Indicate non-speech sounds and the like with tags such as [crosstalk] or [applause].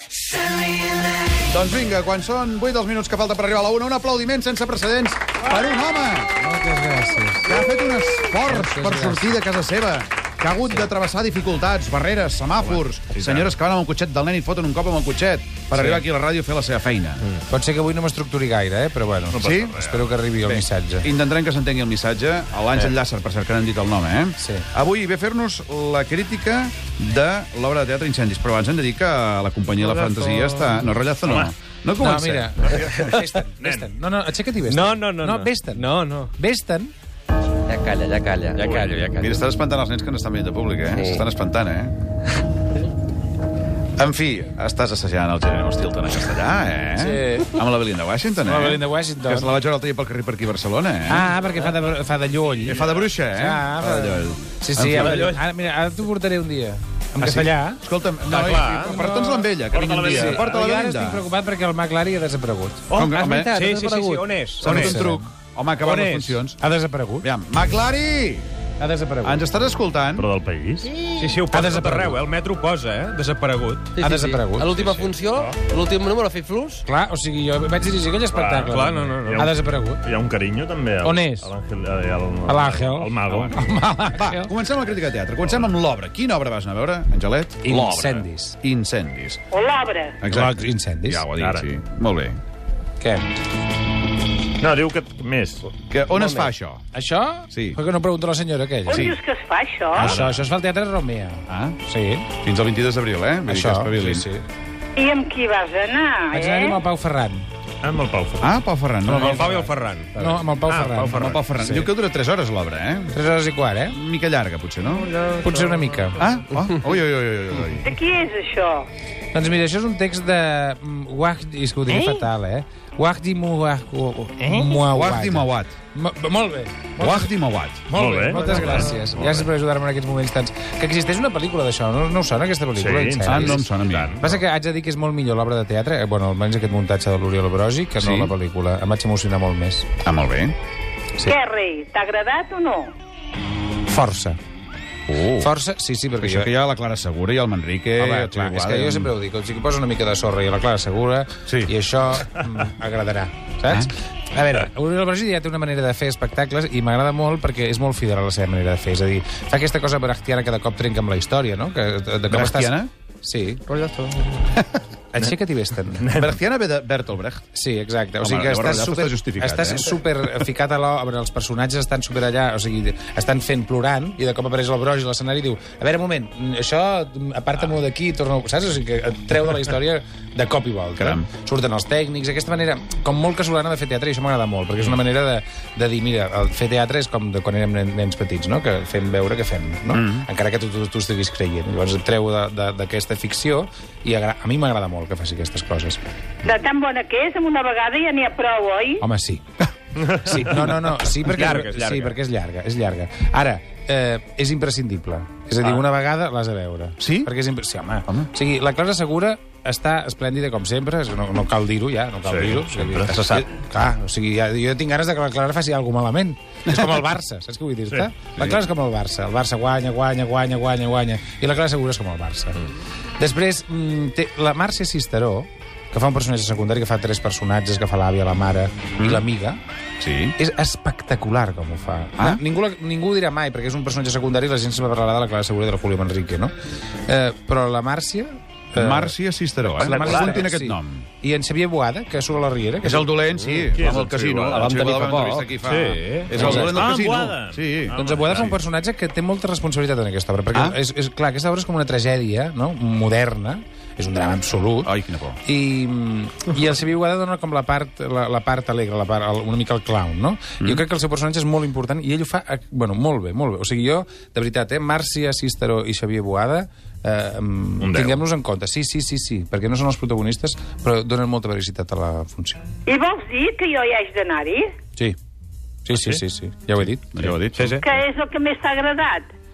Doncs Vinga, quan són 8 els minuts que falta per arribar a la 1, un aplaudiment sense precedents per un home Moltes gràcies. que ha fet un esforç per sortir de casa seva que ha hagut de travessar dificultats, barreres, semàfors, i tant. senyores que van amb el cotxet del nen i et foten un cop amb el cotxet per Sí. arribar aquí a la ràdio a fer la seva feina. Pot ser que avui no m'estructuri gaire, eh? però bueno. passa Sí? res. Espero que arribi el missatge. Eh. Intentarem que s'entengui el missatge. A L'Àngel Llàcer, per cert, que n'han dit el nom, eh? Sí. Avui ve a fer-nos la crítica de l'obra de teatre Incendis, però abans hem de dir que la companyia de la Rollazo. fantasia està... No, Rollazo no. Home. No No, comencem. mira, [laughs] vés-te'n, vés-te'n. No, no, aixeca't i vés-te'n. No, no, no. No, vés-te'n. No, no. Vés-te'n. Ja calla, ja calla. Ja calla, ja Mira, estan espantant els nens que no estan veient de públic, eh? Sí. S'estan espantant, eh? En fi, estàs assajant el Jeremy Stilton en castellà, eh? Sí. Amb la Belinda Washington, eh? Amb la Belinda Washington. Que se la vaig veure l'altre dia pel carrer per aquí a Barcelona, eh? Ah, perquè fa de, fa de lloll. Que fa de bruixa, eh? Ah, fa de va. lloll. Sí, En sí, fi, ara, ara, mira, ara t'ho portaré un dia. En Ah, sí? castellà. Escolta'm, no, ah, clar. clar, porta'ns-la amb ella, que Porta-la vingui un amb dia. ella. Porta-la jo a la ara estic Belinda. preocupat perquè el Mac Lari ha desaparegut. Com que- home, Sí, sí, sí, sí, on és? S'ha On fet és? un truc. Home, ha acabat On és? les funcions. Ha desaparegut. Aviam, McLari, Ha desaparegut. ens estàs escoltant? Però del país? Sí, sí, ho Ha posa a tot desaparegut. arreu, eh? El metro ho posa, eh? Desaparegut. ha desaparegut. A l'última funció, l'últim número ha fet flux. Clar, o sigui, jo vaig dirigir aquell espectacle. clar, no, no, no. Ha desaparegut. Hi ha un carinyo, també. Al, On és? a l'Àngel- eh, al- A l'Àngel. Al Mago. [laughs] Va, comencem la crítica de teatre. Comencem amb l'obra. Quina obra vas anar a veure, Angelet? L'obra. Incendis. Incendis. O l'obra. Exacte. Incendis. Ja ho ha dit, Ara. sí. Molt bé. Què? No, diu que més. eh, Que, on es fa això? Això? Sí. Però que no pregunta la senyora aquella. On Sí. dius que es fa, això? Això, això es fa al Teatre Romea. Ah, Sí. fins al 22 d'abril, eh? Vull dir Això, que espavilin. sí, sí. I amb qui vas anar, Vaig anar-hi eh? amb el Pau Ferran. Amb el Pau Ferrer. Ah, Pau Ferran. No, Amb el Pau i el Ferran. No, amb el Pau Ah, Ferran. Pau Amb el Pau Ferran. Sí. Diu que dura 3 hores l'obra, eh? 3 hores i quart, eh? Mica llarga, potser, no? Potser una mica. Ah, oh, ui, ui, ui, ui, ui. De qui és això? Doncs mira, això és un text de... mm, Wahdi, és que ho diré fatal, eh? Wahdi Muawad. Wahdi Muawad. Mawad. Molt bé. Wahdi Mawad. Molt Molt bé, bé. moltes Molt bé. gràcies. Molt Gràcies bé. per ajudar-me en aquests moments tants. Que existeix una pel·lícula d'això, no, no us sona aquesta pel·lícula? Sí, en em Ah, sèries? no em sona a mi. Tant. Passa que haig de dir que és molt millor l'obra de teatre, eh, bueno, almenys aquest muntatge de l'Oriol Brosi, que no Sí? la pel·lícula. Em vaig emocionar molt més. Ah, molt bé. Sí. Què, rei? T'ha agradat o no? Força. Oh. Uh. Força, sí, sí, perquè Això jo... que hi ha la Clara Segura i el Manrique... Home, el clar, Xavi és que Guada, jo sempre ho dic, o sigui, posa una mica de sorra i a la Clara Segura, Sí. i això mm, agradarà, saps? A veure, Oriol Brasi ja té una manera de fer espectacles i m'agrada molt perquè és molt fidel a la seva manera de fer. És a dir, fa aquesta cosa brachtiana que de cop trenca amb la història, no? Que, de, de com Brechtiana? Estàs... Sí. Aixeca't i vés-te'n. Bertiana ve de Bertolt Brecht. Sí, exacte. O Home, sigui que llavors estàs allà tot super, està justificat, estàs eh? super ficat a l'obra, els personatges estan super allà, o sigui, estan fent plorant, i de cop apareix el broix a l'escenari i diu, a veure, un moment, això Ah. aparta-m'ho d'aquí i torna... Saps? O sigui, que et treu de la història de cop i volta. Caram. Surten els tècnics, aquesta manera, com molt casolana de fer teatre, i això m'agrada molt, perquè és una manera de, de dir, mira, el fer teatre és com de quan érem nen- nens petits, no? que fem veure que fem, no? Mm. encara que tu, tu, tu estiguis creient. Llavors et treu de- de- d'aquesta ficció i agra... a mi m'agrada molt que faci aquestes coses. De tan bona que és, amb una vegada ja n'hi ha prou, oi? Home, sí. Sí, [laughs] no, no, no, sí perquè, Llarga, és llarga. Sí, perquè és llarga, és llarga. Ara, eh, és imprescindible. És a dir, una vegada l'has de veure. Sí? Perquè és impre... Sí, home. Home. home. O sigui, la Clara Segura està esplèndida com sempre, És- no, no cal dir-ho ja, no cal Sí, dir-ho. sempre, Està- se sap. Clar, o sigui, ja, jo tinc ganes de que la Clara faci alguna cosa malament. És com el Barça, saps què vull dir-te? Sí. La Clara és com el Barça. El Barça guanya, guanya, guanya, guanya, guanya. I la Clara Segura és com el Barça. Després, mm, té la Màrcia Cisteró, que fa un personatge secundari, que fa tres personatges, que fa l'àvia, la mare i l'amiga, Sí. és espectacular com ho fa. Ah? Ah? Ningú, la- ningú ho dirà mai, perquè és un personatge secundari i la gent sempre parlarà de la Clara Segura i del Julio Manrique, no? Eh, però la Màrcia... Eh, Màrcia Cisteró, eh? la Màrcia- Apuntin aquest nom. I en Xavier Boada, que surt a la Riera. Que És el dolent, sí, Mm. Qui és amb el el casino. Xavier El Xavier Guada Guada? Vam tenir fa va poc. entrevista aquí fa... Sí. És el dolent del Ah, en casino. Boada. Sí. Doncs Abuada fa un personatge que té molta responsabilitat en aquesta obra, perquè Ah. és, és, clar, aquesta obra és com una tragèdia no? moderna, és un drama absolut, Ah. Ai, quina por. i, i el Xavier Boada dona com la part, la, la part alegre, la part, el, una mica el clown, no? Mm. Jo crec que el seu personatge és molt important i ell ho fa, eh, bueno, molt bé, molt bé. O sigui, jo, de veritat, eh, Màrcia Cisteró i Xavier Boada, eh, Un deu. tinguem-los en compte. Sí, sí, sí, sí, perquè no són els protagonistes, però donen molta veracitat a la funció. I vols dir que jo hi haig d'anar-hi? Sí. Sí, sí, sí, sí, ja ho he dit. Ja ho ha dit. Sí, sí. Que és el que més t'ha agradat?